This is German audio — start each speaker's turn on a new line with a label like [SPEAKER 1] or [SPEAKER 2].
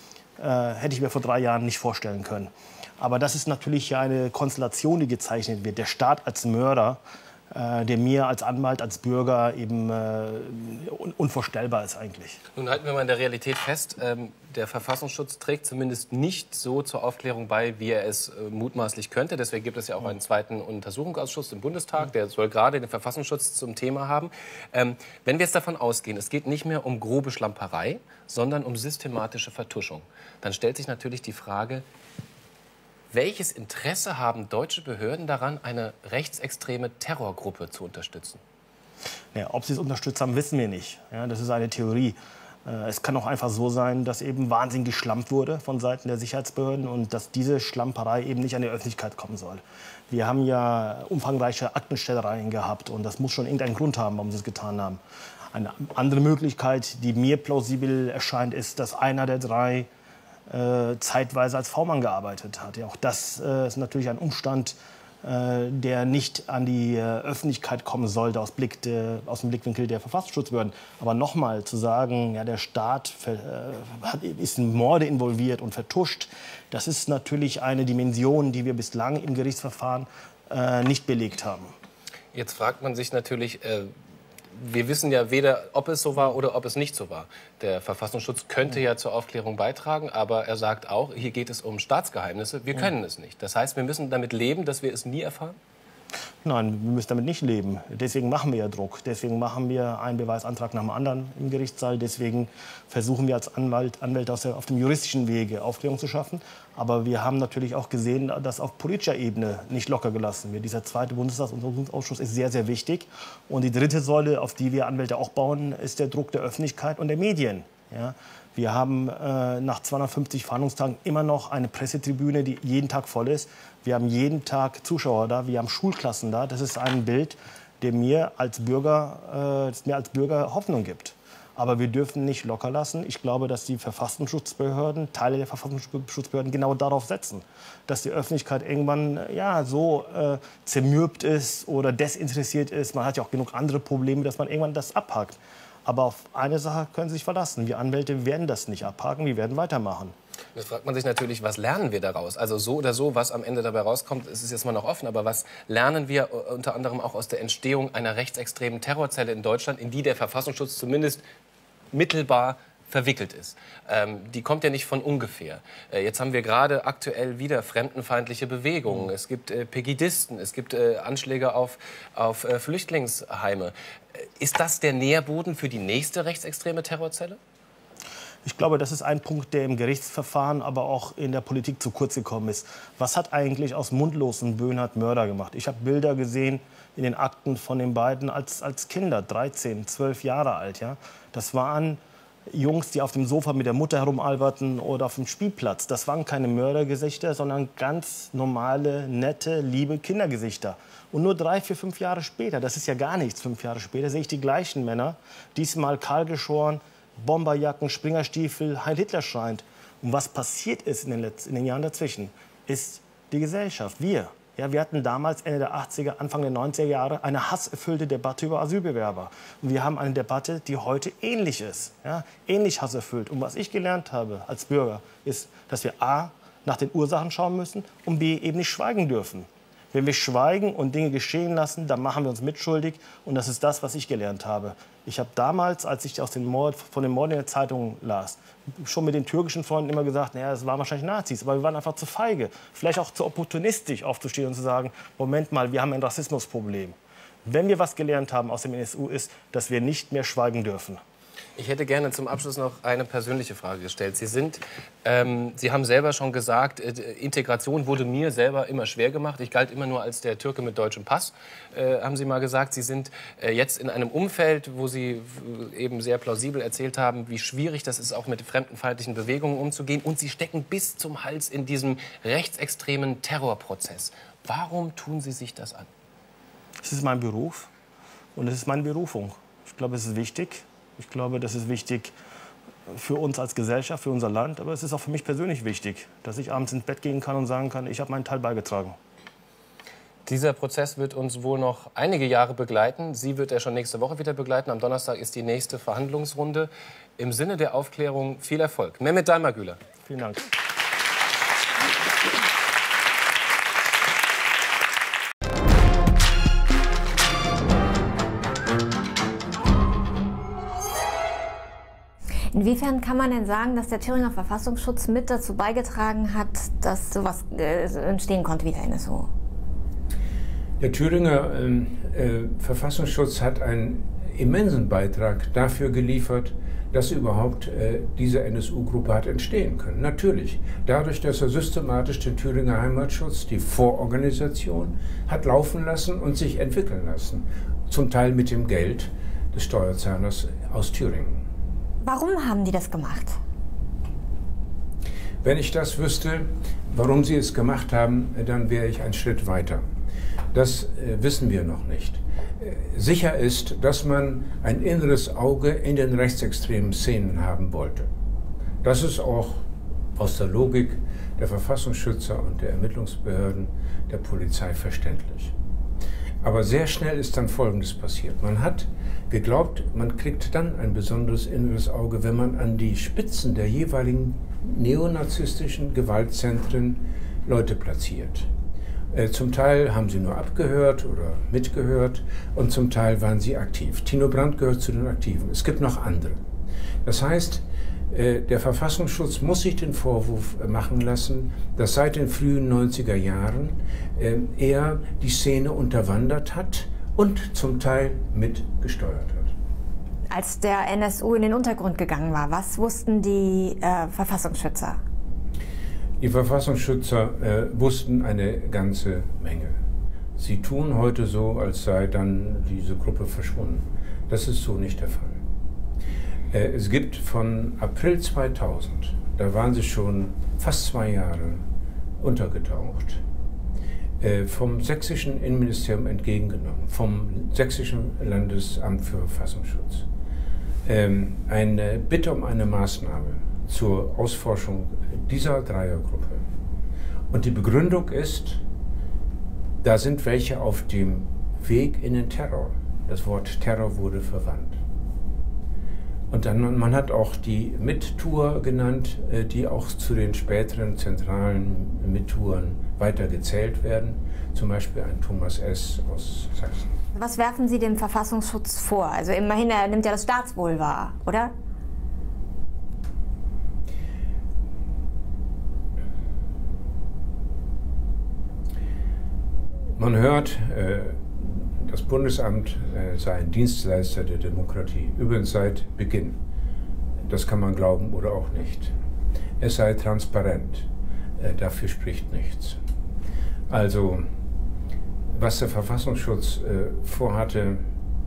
[SPEAKER 1] äh, hätte ich mir vor drei Jahren nicht vorstellen können. Aber das ist natürlich eine Konstellation, die gezeichnet wird. Der Staat als Mörder, äh, der mir als Anwalt, als Bürger eben äh, unvorstellbar ist eigentlich.
[SPEAKER 2] Nun halten wir mal in der Realität fest, ähm, der Verfassungsschutz trägt zumindest nicht so zur Aufklärung bei, wie er es äh, mutmaßlich könnte. Deswegen gibt es ja auch einen zweiten Untersuchungsausschuss im Bundestag, der soll gerade den Verfassungsschutz zum Thema haben. Ähm, wenn wir jetzt davon ausgehen, es geht nicht mehr um grobe Schlamperei, sondern um systematische Vertuschung, dann stellt sich natürlich die Frage, welches Interesse haben deutsche Behörden daran, eine rechtsextreme Terrorgruppe zu unterstützen?
[SPEAKER 1] Ja, ob sie es unterstützt haben, wissen wir nicht. Ja, das ist eine Theorie. Äh, es kann auch einfach so sein, dass eben Wahnsinn geschlampt wurde von Seiten der Sicherheitsbehörden und dass diese Schlamperei eben nicht an die Öffentlichkeit kommen soll. Wir haben ja umfangreiche Aktenstellereien gehabt und das muss schon irgendeinen Grund haben, warum sie es getan haben. Eine andere Möglichkeit, die mir plausibel erscheint, ist, dass einer der drei äh, zeitweise als V-Mann gearbeitet hat. Ja, auch das äh, ist natürlich ein Umstand, äh, der nicht an die äh, Öffentlichkeit kommen sollte aus, Blick de, aus dem Blickwinkel der Verfassungsschutzbehörden. Aber nochmal zu sagen, ja, der Staat äh, hat, ist in Morde involviert und vertuscht, das ist natürlich eine Dimension, die wir bislang im Gerichtsverfahren äh, nicht belegt haben.
[SPEAKER 2] Jetzt fragt man sich natürlich, äh, wir wissen ja weder, ob es so war oder ob es nicht so war. Der Verfassungsschutz könnte ja zur Aufklärung beitragen, aber er sagt auch, hier geht es um Staatsgeheimnisse, wir können es nicht. Das heißt, wir müssen damit leben, dass wir es nie erfahren?
[SPEAKER 1] Nein, wir müssen damit nicht leben. Deswegen machen wir ja Druck. Deswegen machen wir einen Beweisantrag nach dem anderen im Gerichtssaal. Deswegen versuchen wir als Anwalt, Anwälte auf dem juristischen Wege Aufklärung zu schaffen. Aber wir haben natürlich auch gesehen, dass auf politischer Ebene nicht locker gelassen wird. Dieser zweite Bundestagsuntersuchungsausschuss ist sehr, sehr wichtig. Und die dritte Säule, auf die wir Anwälte auch bauen, ist der Druck der Öffentlichkeit und der Medien. Ja, wir haben äh, nach 250 Verhandlungstagen immer noch eine Pressetribüne, die jeden Tag voll ist. Wir haben jeden Tag Zuschauer da, wir haben Schulklassen da. Das ist ein Bild, der mir als Bürger, äh, mir als Bürger Hoffnung gibt. Aber wir dürfen nicht locker lassen. Ich glaube, dass die Verfassungsschutzbehörden, Teile der Verfassungsschutzbehörden genau darauf setzen, dass die Öffentlichkeit irgendwann ja, so äh, zermürbt ist oder desinteressiert ist. Man hat ja auch genug andere Probleme, dass man irgendwann das abhakt. Aber auf eine Sache können Sie sich verlassen. Wir Anwälte werden das nicht abhaken, wir werden weitermachen.
[SPEAKER 2] Jetzt fragt man sich natürlich, was lernen wir daraus? Also so oder so, was am Ende dabei rauskommt, ist es jetzt mal noch offen. Aber was lernen wir äh, unter anderem auch aus der Entstehung einer rechtsextremen Terrorzelle in Deutschland, in die der Verfassungsschutz zumindest mittelbar verwickelt ist. Ähm, die kommt ja nicht von ungefähr. Äh, jetzt haben wir gerade aktuell wieder fremdenfeindliche Bewegungen. Mhm. Es gibt äh, Pegidisten, es gibt äh, Anschläge auf, auf äh, Flüchtlingsheime. Ist das der Nährboden für die nächste rechtsextreme Terrorzelle?
[SPEAKER 1] Ich glaube, das ist ein Punkt, der im Gerichtsverfahren, aber auch in der Politik zu kurz gekommen ist. Was hat eigentlich aus mundlosen Böhnhardt Mörder gemacht? Ich habe Bilder gesehen in den Akten von den beiden als, als Kinder, 13, 12 Jahre alt. Ja? Das waren Jungs, die auf dem Sofa mit der Mutter herumalberten oder auf dem Spielplatz. Das waren keine Mördergesichter, sondern ganz normale, nette, liebe Kindergesichter. Und nur drei, vier, fünf Jahre später, das ist ja gar nichts, fünf Jahre später, sehe ich die gleichen Männer, diesmal kahlgeschoren, Bomberjacken, Springerstiefel, Heil Hitler schreiend. Und was passiert ist in den, letzten, in den Jahren dazwischen, ist die Gesellschaft, wir. Ja, wir hatten damals Ende der 80er, Anfang der 90er Jahre eine hasserfüllte Debatte über Asylbewerber. Und wir haben eine Debatte, die heute ähnlich ist, ja, ähnlich hasserfüllt. Und was ich gelernt habe als Bürger, ist, dass wir A, nach den Ursachen schauen müssen und B, eben nicht schweigen dürfen. Wenn wir schweigen und Dinge geschehen lassen, dann machen wir uns mitschuldig. Und das ist das, was ich gelernt habe. Ich habe damals, als ich aus den Mord, von den Morden in der Zeitung las, schon mit den türkischen Freunden immer gesagt, naja, das waren wahrscheinlich Nazis. Aber wir waren einfach zu feige. Vielleicht auch zu opportunistisch aufzustehen und zu sagen, Moment mal, wir haben ein Rassismusproblem. Wenn wir was gelernt haben aus dem NSU, ist, dass wir nicht mehr schweigen dürfen.
[SPEAKER 2] Ich hätte gerne zum Abschluss noch eine persönliche Frage gestellt. Sie sind, ähm, Sie haben selber schon gesagt, äh, Integration wurde mir selber immer schwer gemacht. Ich galt immer nur als der Türke mit deutschem Pass, äh, haben Sie mal gesagt. Sie sind äh, jetzt in einem Umfeld, wo Sie eben sehr plausibel erzählt haben, wie schwierig das ist, auch mit fremdenfeindlichen Bewegungen umzugehen. Und Sie stecken bis zum Hals in diesem rechtsextremen Terrorprozess. Warum tun Sie sich das an?
[SPEAKER 1] Es ist mein Beruf und es ist meine Berufung. Ich glaube, es ist wichtig. Ich glaube, das ist wichtig für uns als Gesellschaft, für unser Land. Aber es ist auch für mich persönlich wichtig, dass ich abends ins Bett gehen kann und sagen kann, ich habe meinen Teil beigetragen.
[SPEAKER 2] Dieser Prozess wird uns wohl noch einige Jahre begleiten. Sie wird er schon nächste Woche wieder begleiten. Am Donnerstag ist die nächste Verhandlungsrunde. Im Sinne der Aufklärung viel Erfolg. Mehmet Dalmagüler.
[SPEAKER 1] Vielen Dank.
[SPEAKER 3] Inwiefern kann man denn sagen, dass der Thüringer Verfassungsschutz mit dazu beigetragen hat, dass sowas äh, entstehen konnte wie der NSU?
[SPEAKER 4] Der Thüringer ähm, äh, Verfassungsschutz hat einen immensen Beitrag dafür geliefert, dass überhaupt äh, diese NSU-Gruppe hat entstehen können. Natürlich, dadurch, dass er systematisch den Thüringer Heimatschutz, die Vororganisation, hat laufen lassen und sich entwickeln lassen. Zum Teil mit dem Geld des Steuerzahlers aus Thüringen.
[SPEAKER 3] Warum haben die das gemacht?
[SPEAKER 4] Wenn ich das wüsste, warum sie es gemacht haben, dann wäre ich einen Schritt weiter. Das äh, wissen wir noch nicht. Äh, sicher ist, dass man ein inneres Auge in den rechtsextremen Szenen haben wollte. Das ist auch aus der Logik der Verfassungsschützer und der Ermittlungsbehörden der Polizei verständlich. Aber sehr schnell ist dann Folgendes passiert. Man hat geglaubt, man kriegt dann ein besonderes inneres Auge, wenn man an die Spitzen der jeweiligen neonazistischen Gewaltzentren Leute platziert. Äh, zum Teil haben sie nur abgehört oder mitgehört und zum Teil waren sie aktiv. Tino Brandt gehört zu den Aktiven. Es gibt noch andere. Das heißt, äh, der Verfassungsschutz muss sich den Vorwurf machen lassen, dass seit den frühen 90er Jahren äh, er die Szene unterwandert hat und zum Teil mitgesteuert hat.
[SPEAKER 3] Als der NSU in den Untergrund gegangen war, was wussten die äh, Verfassungsschützer?
[SPEAKER 4] Die Verfassungsschützer äh, wussten eine ganze Menge. Sie tun heute so, als sei dann diese Gruppe verschwunden. Das ist so nicht der Fall. Äh, es gibt von April 2000, da waren sie schon fast zwei Jahre untergetaucht, vom sächsischen Innenministerium entgegengenommen, vom sächsischen Landesamt für Verfassungsschutz, ähm, eine Bitte um eine Maßnahme zur Ausforschung dieser Dreiergruppe. Und die Begründung ist, da sind welche auf dem Weg in den Terror. Das Wort Terror wurde verwandt. Und dann, man hat auch die Mittour genannt, äh, die auch zu den späteren zentralen Mittouren weiter gezählt werden. Zum Beispiel ein Thomas S. aus Sachsen.
[SPEAKER 3] Was werfen Sie dem Verfassungsschutz vor? Also immerhin, er nimmt ja das Staatswohl wahr, oder?
[SPEAKER 4] Man hört, äh, das Bundesamt äh, sei ein Dienstleister der Demokratie, übrigens seit Beginn. Das kann man glauben oder auch nicht. Es sei transparent, äh, dafür spricht nichts. Also, was der Verfassungsschutz äh, vorhatte,